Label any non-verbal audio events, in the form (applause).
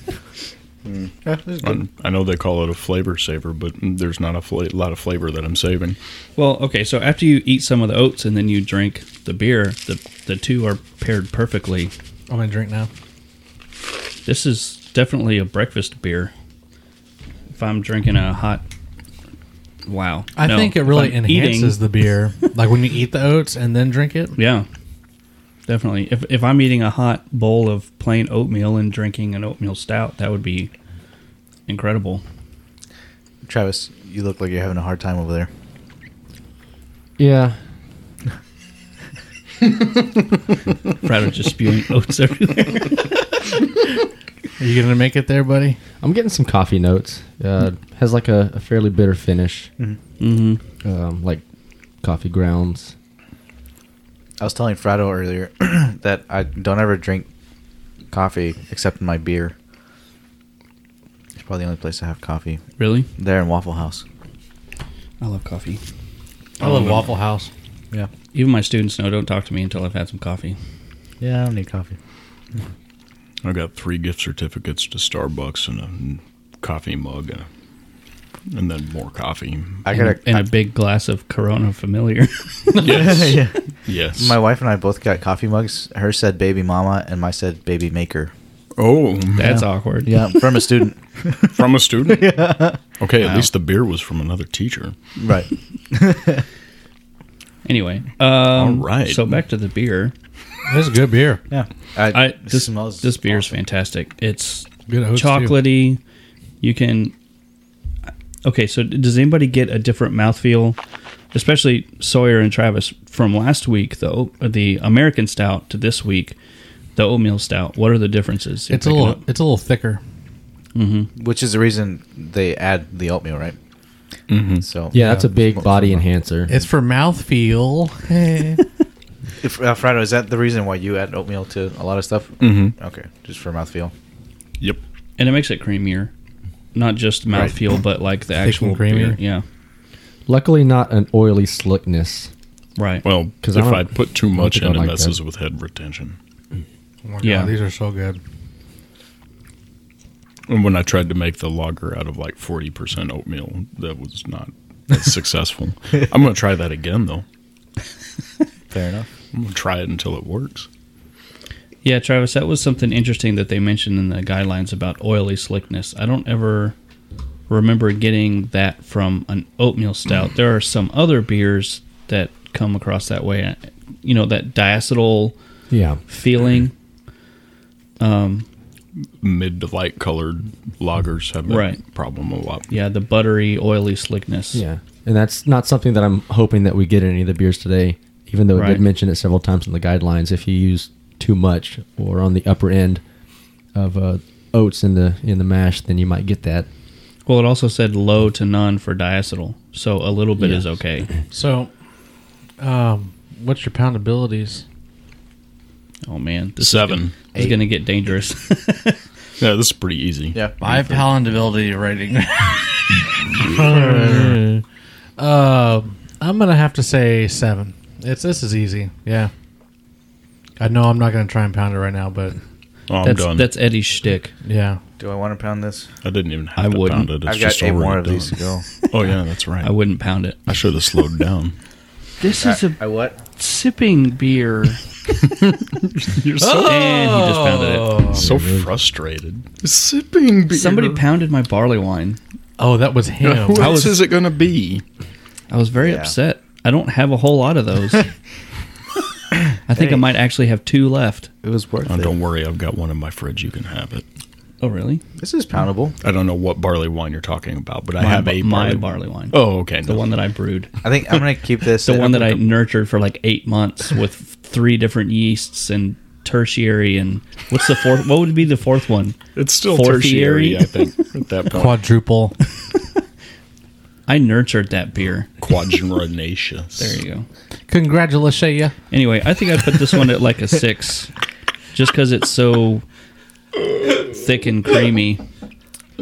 I'm- I know they call it a flavor saver, but there's not a fla- lot of flavor that I'm saving. (laughs) well, okay, so after you eat some of the oats and then you drink the beer, the the two are paired perfectly. I'm gonna drink now. This is definitely a breakfast beer. If I'm drinking a hot, wow, I No, think it if really I'm enhances eating- the beer. like when you eat the oats and then drink it. Yeah, definitely. If if I'm eating a hot bowl of plain oatmeal and drinking an oatmeal stout, that would be incredible. Travis, you look like you're having a hard time over there. yeah. Rather just spewing (laughs) oats everywhere. Are you gonna make it there, buddy? I'm getting some coffee notes. Uh, has like a, a fairly bitter finish, Mm-hmm. um, like coffee grounds. I was telling Frado earlier (clears throat) that I don't ever drink coffee except in my beer. It's probably the only place I have coffee. Really? There in Waffle House. I love coffee. I love Waffle House. Yeah. Even my students know don't talk to me until I've had some coffee. Yeah, I don't need coffee. I got three gift certificates to Starbucks and a coffee mug and, a, and then more coffee. I got a, and a big glass of Corona Familiar. (laughs) Yes. yeah. yes. My wife and I both got coffee mugs. Her said baby mama and my said baby maker. oh, That's awkward. Yeah, from a student. from a student? Okay, at least the beer was from another teacher. right. Anyway, um, All right. So back to the beer. This is good beer. Yeah. I this smells this beer is awesome. fantastic. It's Good oats, too. chocolatey. You can. Okay, so does anybody get a different mouthfeel? Especially Sawyer and Travis from last week, the oat- the American Stout to this week, the oatmeal stout. What are the differences? You're It's a picking little. up? It's a little thicker. (laughs) Which is the reason they add the oatmeal, right? So Yeah, that's a big Smoke body some. enhancer. It's for mouthfeel. If, uh, Frado, is that the reason why you add oatmeal to a lot of stuff? Mm-hmm. Okay, just for mouthfeel. Yep. and it makes it creamier, not just mouthfeel, but like the and actual beer. creamier. Yeah, Luckily, not an oily slickness. right. Well, 'Cause if I don't- I put too much think in, it I like messes with head retention. Oh my God, Yeah. these are so good. And when I tried to make the lager out of like 40% oatmeal, that was not (laughs) as successful. I'm going to try that again, though. Fair enough. I'm going to try it until it works. Yeah, Travis, that was something interesting that they mentioned in the guidelines about oily slickness. I don't ever remember getting that from an oatmeal stout. There are some other beers that come across that way. You know, that diacetyl Yeah, feeling. Mid to light colored lagers have that Right. problem a lot. Yeah, the buttery, oily slickness. yeah, and that's not something that I'm hoping that we get in any of the beers today. Even though I Right. did mention it several times in the guidelines, if you use too much or on the upper end of uh, oats in the in the mash, then you might get that. Well, it also said low to none for diacetyl. So a little bit is Yes. okay. So, um, what's your poundabilities? Oh, man. This Seven. is going to get dangerous. Yeah, this is pretty easy. Yeah. My palatability (laughs) rating. Um, I'm gonna have to say seven. It's this is easy. Yeah. I know I'm not gonna try and pound it right now, but Oh, (laughs) I'm that's, done. that's Eddie's shtick. yeah. Do I want to pound this? I didn't even have I to wouldn't. pound it. It's I've got just eight already more of done. these to (laughs) go. (laughs) Oh, yeah, that's right. I wouldn't pound it. I should have (laughs) slowed down. This is I, a I what? sipping (laughs) beer. Oh. You're so, And he just pounded so frustrated. Sipping beer. it. Somebody pounded my barley wine. Oh, that (laughs) was him. Who I else was- is it going to be? I was very Yeah. upset. I don't have a whole lot of those. I think Hey. I might actually have two left. It was worth Oh, it. don't worry, I've got one in my fridge. You can have it. Oh, really? This is poundable. I don't know what barley wine you're talking about, but I my, have ba- a my barley. barley wine. Oh, okay. The one that I brewed. I think I'm gonna keep this. The one that I nurtured for like eight months with three different yeasts and tertiary and what's the fourth? what would be the fourth one? it's still Fortieri? tertiary, I think. (laughs) At that point, Quadruple. I nurtured that beer. quadrinaceous. There you go. Congratulations, ya. Anyway, I think I put this one at like a six, just because it's so thick and creamy.